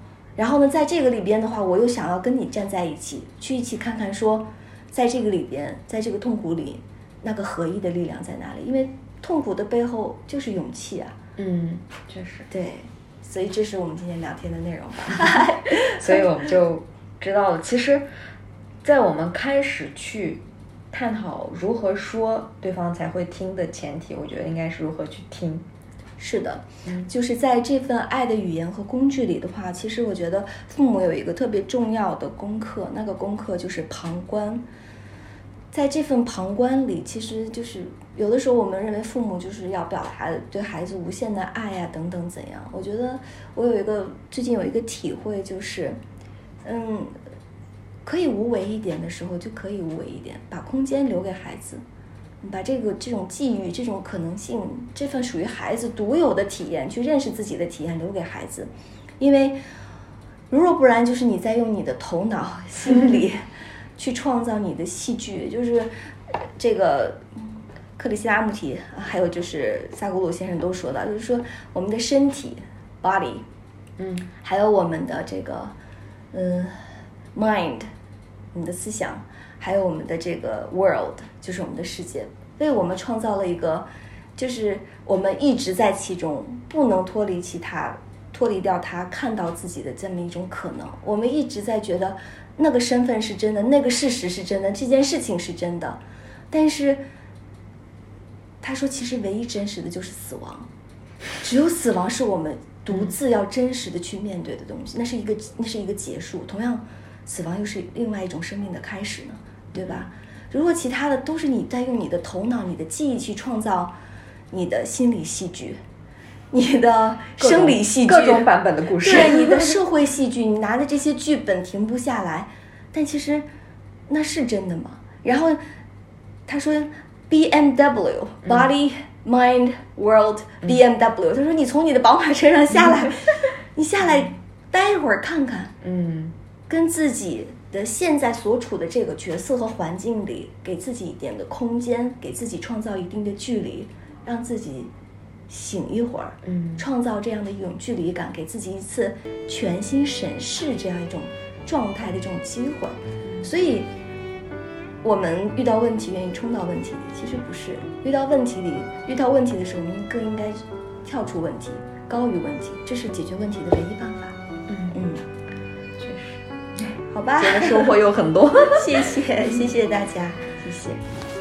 然后呢，在这个里边的话，我又想要跟你站在一起，去一起看看说，在这个里边，在这个痛苦里，那个合一的力量在哪里？因为痛苦的背后就是勇气啊，嗯，确实。对，所以这是我们今天聊天的内容吧。所以我们就知道了，其实，在我们开始去探讨如何说对方才会听的前提，我觉得应该是如何去听。是的，嗯就是在这份爱的语言和工具里的话，其实我觉得父母有一个特别重要的功课，那个功课就是旁观。在这份旁观里，其实就是有的时候我们认为父母就是要表达对孩子无限的爱呀、等等怎样。我觉得我有一个最近有一个体会，就是嗯，可以无为一点的时候就可以无为一点，把空间留给孩子。把这个这种际遇、这种可能性、这份属于孩子独有的体验，去认识自己的体验留给孩子，因为如若不然，就是你在用你的头脑、心理 去创造你的戏剧，就是这个克里希拉穆提，还有就是萨古鲁先生都说到，就是说我们的身体 （body），嗯。还有我们的这个嗯 mind，你的思想，还有我们的这个 world，就是我们的世界，为我们创造了一个，就是我们一直在其中，不能脱离其他，脱离掉他，看到自己的这么一种可能。我们一直在觉得那个身份是真的，那个事实是真的，这件事情是真的，但是他说，其实唯一真实的就是死亡。只有死亡是我们独自要真实的去面对的东西，那是一个那是一个结束。同样，死亡又是另外一种生命的开始呢，对吧？如果其他的都是你在用你的头脑、你的记忆去创造你的心理戏剧，你的生理戏剧，各种版本的故事对你的 社会戏剧，你拿的这些剧本停不下来，但其实那是真的吗？然后他说 BMW body mind world BMW，、他说你从你的宝马车上下来，你下来待一会儿看看，嗯跟自己的现在所处的这个角色和环境里，给自己一点的空间，给自己创造一定的距离，让自己醒一会儿，嗯创造这样的一种距离感，给自己一次全新审视这样一种状态的这种机会。所以，我们遇到问题愿意冲到问题里，其实不是遇到问题里，遇到问题的时候，我们更应该跳出问题，高于问题，这是解决问题的唯一办法。好吧，今天收获又很多。谢谢，谢谢大家，谢谢，